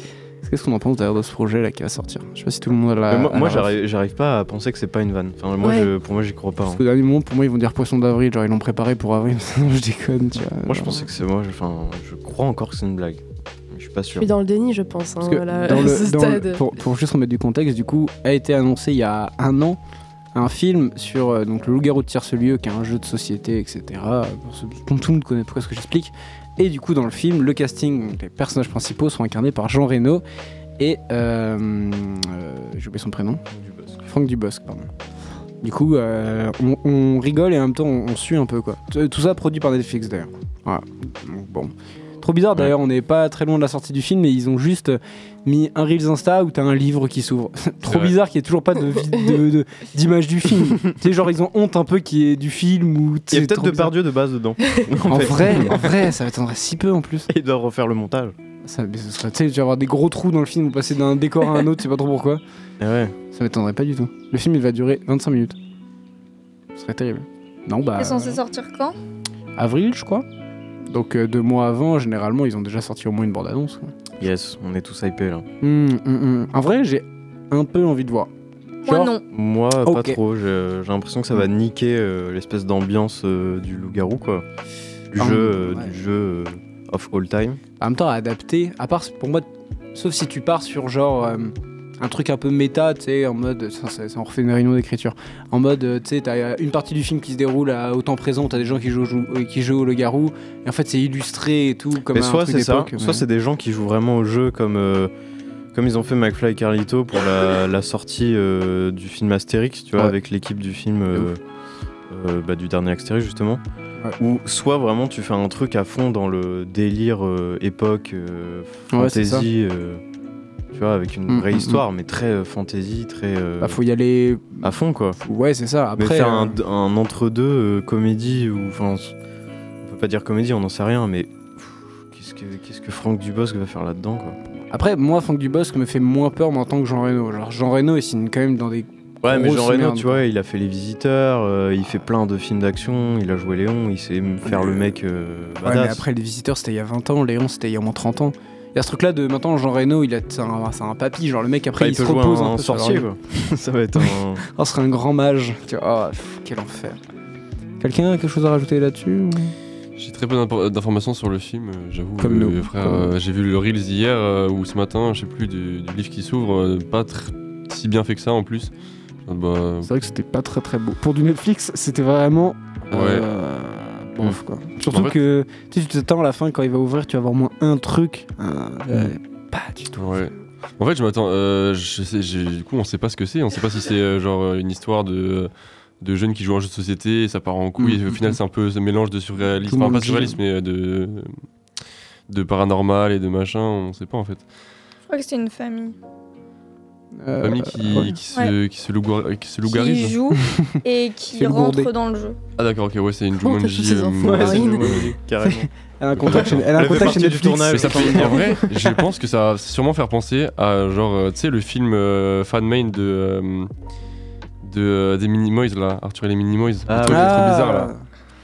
Qu'est-ce qu'on en pense d'ailleurs de ce projet là qui va sortir Je sais pas si tout le monde a la. Mais moi, a moi, la ref. j'arrive j'arrive pas à penser que c'est pas une vanne. Enfin, moi, Ouais. je- pour moi, j'y crois pas. hein. Parce qu'au dernier moment, pour moi, ils vont dire poisson d'avril, genre ils l'ont préparé pour avril, sinon je déconne, tu vois. Moi, je pensais que c'est moi. je- Enfin, je crois encore que c'est une blague. Mais Je suis pas Je sûr. suis dans le déni, je pense, hein, Parce que voilà, dans à le- ce dans le- stade. pour, pour juste remettre du contexte, du coup, a été annoncé il y a un an un film sur euh, donc, le loup-garou de Tierce-Lieu, qui est un jeu de société, etc. Pour ceux qui- Tout le monde connaît pourquoi ce que j'explique. Et du coup, dans le film, le casting, donc, les personnages principaux sont incarnés par Jean Reno et. euh, euh, J'ai oublié son prénom. Franck Dubosc, pardon. Du coup, euh, on, on rigole et en même temps on, on suit un peu quoi. T- euh, Tout ça produit par Netflix d'ailleurs. Voilà. Donc, Bon. Trop bizarre d'ailleurs, on n'est pas très loin de la sortie du film, mais ils ont juste euh, mis un Reels Insta où t'as un livre qui s'ouvre. Trop vrai. bizarre qu'il n'y ait toujours pas de vi- de- de- d'image du film. tu sais, genre ils ont honte un peu qu'il y ait du film ou. Il y a c'est peut-être trop de bizarre. Pardieu de base dedans. En fait. vrai, en vrai, ça m'étonnerait si peu en plus. Ils doivent refaire le montage. Ça, mais ce serait, tu sais, tu vas avoir des gros trous dans le film, ou passer d'un décor à un autre, c'est pas trop pourquoi. ouais. Ça m'étonnerait pas du tout. Le film, il va durer 25 minutes. Ce serait terrible. Non, bah. C'est censé sortir quand Avril, je crois. Donc euh, deux mois avant, généralement, ils ont déjà sorti au moins une bande-annonce. quoi. Yes, on est tous hypés là. Hum, hum, hum. En vrai, j'ai un peu envie de voir. Genre- Moi, pas Ok. Mm. trop. J'ai j'ai l'impression que ça va niquer euh, l'espèce d'ambiance euh, du loup-garou, quoi. Du Ah, jeu, euh, ouais. du jeu euh, of all time. En même temps, à adapter, à part pour moi, sauf si tu pars sur genre euh, un truc un peu méta, tu sais, en mode, ça, ça- ça, on refait une réunion d'écriture, en mode, euh, tu sais, t'as euh, une partie du film qui se déroule à, au temps présent, t'as des gens qui jouent, au jou- euh, qui jouent le garou, et en fait c'est illustré et tout, comme Mais un soit truc c'est ça, d'époque, soit mais- c'est des gens qui jouent vraiment au jeu comme, euh, comme ils ont fait McFly et Carlito pour la, la sortie euh, du film Astérix, tu vois, Ouais. avec l'équipe du film euh, euh, bah, du dernier Astérix justement. Ou soit vraiment tu fais un truc à fond dans le délire euh, époque, euh, Ouais, c'est ça. fantasy, euh, tu vois, avec une Mm, vraie mm, histoire, mais très euh, fantasy, très. euh, Bah, faut y aller. À fond quoi. Ouais, c'est ça. Après, mais faire euh, un, un entre-deux euh, comédie ou enfin s- on peut pas dire comédie, on n'en sait rien, mais pff, qu'est-ce que qu'est-ce que Franck Dubosc va faire là-dedans quoi Après, moi, Franck Dubosc me fait moins peur maintenant que Jean Reno. Genre, Jean Reno, il signe quand même dans des. Ouais, mais grosses Jean Reno, merdes, tu quoi. vois, il a fait Les Visiteurs, euh, il fait plein de films d'action, il a joué Léon, il sait m- faire le mec euh, Ouais, badass. mais après, Les Visiteurs, c'était il y a 20 ans, Léon, c'était il y a au moins 30 ans. Il y a ce truc-là de maintenant, Jean Reno, il a c'est un, c'est un papy. Genre, le mec, après, Bah, il, il se peut jouer repose un- un, un peu. sur leur sorcier, lieu. quoi. Ça va être un- Oh, ce serait un grand mage. Tu vois, oh, pff, quel enfer. Quelqu'un a quelque chose à rajouter là-dessus ou- J'ai très peu d'infor- d'informations sur le film, euh, j'avoue. Comme euh, nous. Frère, Comme euh, nous. j'ai vu le Reels hier euh, ou ce matin, je sais plus, du, du livre qui s'ouvre, euh, pas tr- si bien fait que ça en plus. Euh, Bah, C'est vrai que c'était pas très très beau. Pour du Netflix, c'était vraiment. euh, Ouais. bof, quoi. Surtout En fait- que tu sais, tu t'attends à la fin quand il va ouvrir, tu vas avoir au moins un truc. Un- euh, pas du tout. Ouais. En fait, je m'attends. euh, je sais- j'ai- du coup, on sait pas ce que c'est. On sait pas si c'est euh, genre euh, une histoire de de jeunes qui jouent à un jeu de société et ça part en couille. Mm, et mm, au final, mm. c'est un peu ce mélange de Tout surréalisme, le enfin, monde pas dit. surréalisme, mais euh, de de paranormal et de machin. On sait pas en fait. Je crois que c'est une famille. Euh, Famille qui, ouais. qui se qui se loup- qui se lougarise. Qui joue et qui fait le rentre gourdé. dans le jeu. Ah d'accord, ok, ouais, c'est une Comment t'as tous Jumanji. ces euh, enfants, mauvaise Marine Jumanji. Carrément. Elle a un contact chez, elle a un Elle fait contact chez partie du Netflix. tournage. Mais ça Putain. fait- en vrai, je pense que ça va sûrement faire penser à genre, euh, tu sais, le film euh, fan main de. euh, de euh, des Minimoys là, Arthur et les Minimoys. Ah le truc ouais. est trop bizarre Ah. là.